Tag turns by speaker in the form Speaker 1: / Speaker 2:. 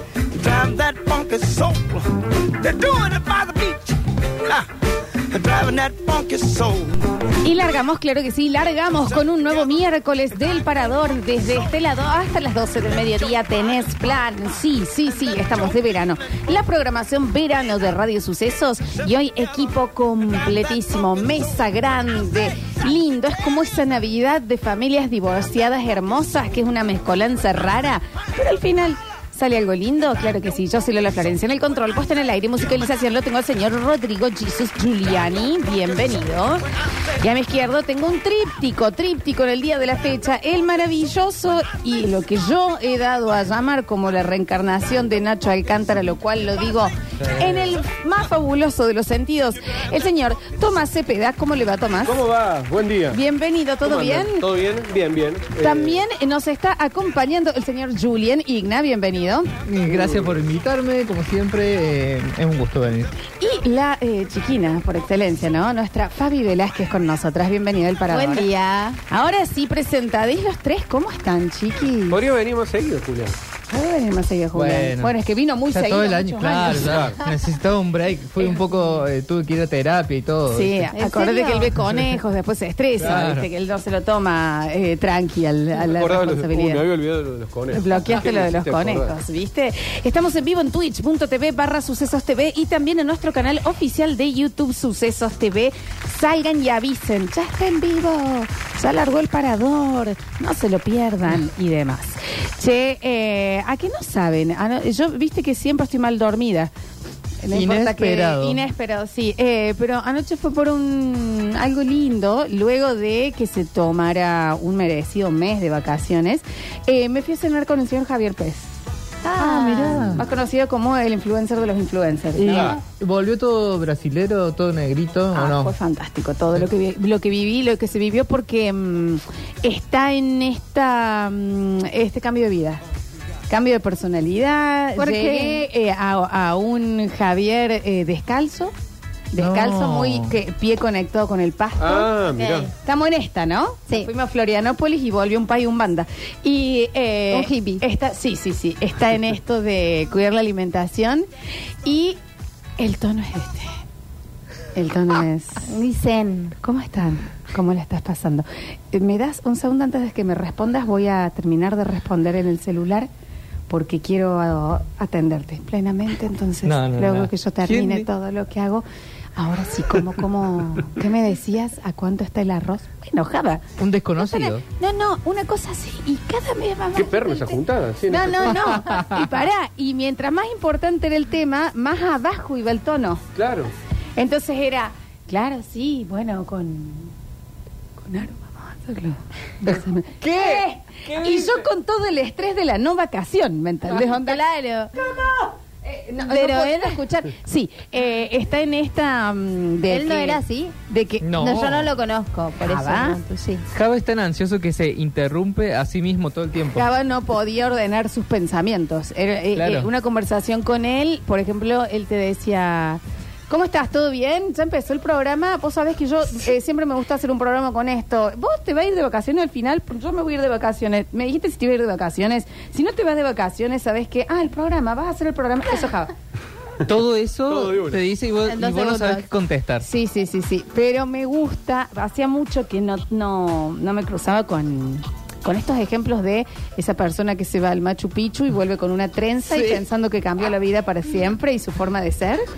Speaker 1: Drive that funky soul. They're doing it by the beach. Ah, and driving that funky soul.
Speaker 2: Y largamos, claro que sí, largamos con un nuevo miércoles del parador desde este lado hasta las 12 del mediodía. Tenés plan, sí, sí, sí, estamos de verano. La programación verano de Radio Sucesos y hoy equipo completísimo, mesa grande, lindo. Es como esa Navidad de familias divorciadas hermosas, que es una mezcolanza rara, pero al final... ¿Sale algo lindo? Claro que sí. Yo soy Lola Florencia en el control, puesta en el aire, musicalización. Lo tengo al señor Rodrigo Jesus Giuliani. Bienvenido. Y a mi izquierdo tengo un tríptico, tríptico en el día de la fecha. El maravilloso y lo que yo he dado a llamar como la reencarnación de Nacho Alcántara, lo cual lo digo en el más fabuloso de los sentidos. El señor Tomás Cepeda. ¿Cómo le va, Tomás?
Speaker 3: ¿Cómo va? Buen día.
Speaker 2: Bienvenido, ¿todo
Speaker 3: ¿Cómo andan?
Speaker 2: bien?
Speaker 3: ¿Todo bien? Bien, bien. Eh,
Speaker 2: También nos está acompañando el señor Julien Igna, bienvenido.
Speaker 4: Eh, Gracias por invitarme, como siempre, eh, es un gusto venir.
Speaker 2: Y la eh, chiquina, por excelencia, ¿no? Nuestra Fabi Velázquez con nosotras. Bienvenida al Parador.
Speaker 5: Buen día.
Speaker 2: Ahora sí, presentadéis los tres. ¿Cómo están, chiquis?
Speaker 3: Eh, Podría venir más seguido, Julián.
Speaker 2: Ay, más seguido, Julián. Bueno. es que vino muy
Speaker 4: ya
Speaker 2: seguido.
Speaker 4: todo el año,
Speaker 2: muchos
Speaker 4: claro,
Speaker 2: años.
Speaker 4: ya. necesitaba un break. Fue un poco, eh, tuve que ir a terapia y todo.
Speaker 2: Sí,
Speaker 4: ¿viste?
Speaker 5: ¿En
Speaker 2: acordate
Speaker 5: serio?
Speaker 2: que él ve conejos, después se estresa,
Speaker 4: Claro.
Speaker 2: ¿viste? que él no se lo toma eh, tranqui al, a la
Speaker 3: Acordaba los- uh, me
Speaker 2: responsabilidad.
Speaker 3: había olvidado lo de los conejos.
Speaker 2: Bloqueaste
Speaker 3: ¿Qué
Speaker 2: lo
Speaker 3: me
Speaker 2: de los
Speaker 3: hiciste acordar?
Speaker 2: conejos, ¿viste? Estamos en vivo en twitch.tv barra sucesos TV y también en nuestro canal oficial de YouTube Sucesos TV. Salgan y avisen, ya está en vivo, ya largó el parador, no se lo pierdan y demás. Che, eh, ¿a qué no saben? Ah, no, yo, viste que siempre estoy mal dormida. No importa que-
Speaker 4: Inesperado.
Speaker 2: inesperado, sí. Eh, pero anoche fue por un algo lindo, luego de que se tomara un merecido mes de vacaciones. eh, me fui a cenar con el señor Javier Pérez.
Speaker 5: Ah,
Speaker 2: Más conocido como el influencer de los influencers.
Speaker 4: Ah, Y
Speaker 2: ¿no?
Speaker 3: Ah,
Speaker 4: volvió todo brasilero, todo negrito,
Speaker 2: Ah,
Speaker 4: ¿o no?
Speaker 2: Fue fantástico todo lo que, vi- lo que viví, lo que se vivió, porque mm, está en esta mm, este cambio de vida. Cambio de personalidad.
Speaker 5: ¿Por
Speaker 2: Llegué eh, a, a un Javier eh, descalzo. Descalzo,
Speaker 4: No.
Speaker 2: muy que- pie conectado con el pasto.
Speaker 3: Ah, mirá.
Speaker 5: Ok.
Speaker 2: Estamos en esta, ¿no?
Speaker 5: Sí.
Speaker 2: Fuimos a Florianópolis y volvió un país, un banda. Y, eh,
Speaker 5: Un hippie.
Speaker 2: Está, sí, sí, sí. Está en esto de cuidar la alimentación. Y el tono es este. El tono es...
Speaker 5: Ah, Dicen.
Speaker 2: ¿Cómo están? ¿Cómo la estás pasando? Eh, ¿Me das un segundo antes de que me respondas? Voy a terminar de responder en el celular porque quiero ah, atenderte plenamente. Entonces,
Speaker 4: No, no,
Speaker 2: luego
Speaker 4: no.
Speaker 2: que yo termine
Speaker 4: ¿Quién di-
Speaker 2: todo lo que hago, ahora sí, ¿cómo, cómo, ¿qué me decías? ¿A cuánto está el arroz? Enojada.
Speaker 4: Un desconocido.
Speaker 2: No, no, una cosa así. Y cada vez más.
Speaker 3: Qué perro esa juntada, sí,
Speaker 2: no, no,
Speaker 3: no
Speaker 2: no. Y pará. Y mientras más importante era el tema, más abajo iba el tono.
Speaker 3: Claro.
Speaker 2: Entonces era, claro, sí, bueno, con. Con Aro, vamos a hacerlo. ¿Qué? y yo con todo el estrés de la no vacación, ¿me entendés? Onda?
Speaker 5: Claro.
Speaker 2: Ah, Eh, no,
Speaker 5: Pero
Speaker 2: no podía
Speaker 5: era-
Speaker 2: escuchar. Sí, eh, está en esta. mm, de
Speaker 5: Él no
Speaker 2: que-
Speaker 5: era así.
Speaker 2: De que.
Speaker 4: No.
Speaker 5: yo no lo conozco, por
Speaker 2: Ah,
Speaker 5: eso.
Speaker 2: ¿va?
Speaker 5: no, tú sí.
Speaker 4: Java es tan ansioso que se interrumpe a sí mismo todo el tiempo.
Speaker 2: Java no podía ordenar sus pensamientos. Era, eh,
Speaker 4: Claro.
Speaker 2: eh, una conversación con él, por ejemplo, él te decía, ¿cómo estás? ¿Todo bien? Ya empezó el programa. Vos sabés que yo eh, siempre me gusta hacer un programa con esto. ¿Vos te vas a ir de vacaciones al final? Yo me voy a ir de vacaciones. Me dijiste si te iba a ir de vacaciones. Si no te vas de vacaciones, sabés que, ah, el programa, vas a hacer el programa. Eso, Java.
Speaker 4: Todo eso
Speaker 3: Todo de una.
Speaker 4: te dice y vos,
Speaker 5: En
Speaker 4: y
Speaker 5: dos
Speaker 4: vos no
Speaker 5: segundos.
Speaker 4: sabes qué contestar.
Speaker 2: Sí, sí, sí, sí. Pero me gusta, hacía mucho que no, no, no me cruzaba con, con estos ejemplos de esa persona que se va al Machu Picchu y vuelve con una trenza y
Speaker 4: Sí.
Speaker 2: pensando que cambió la vida para siempre y su forma de ser.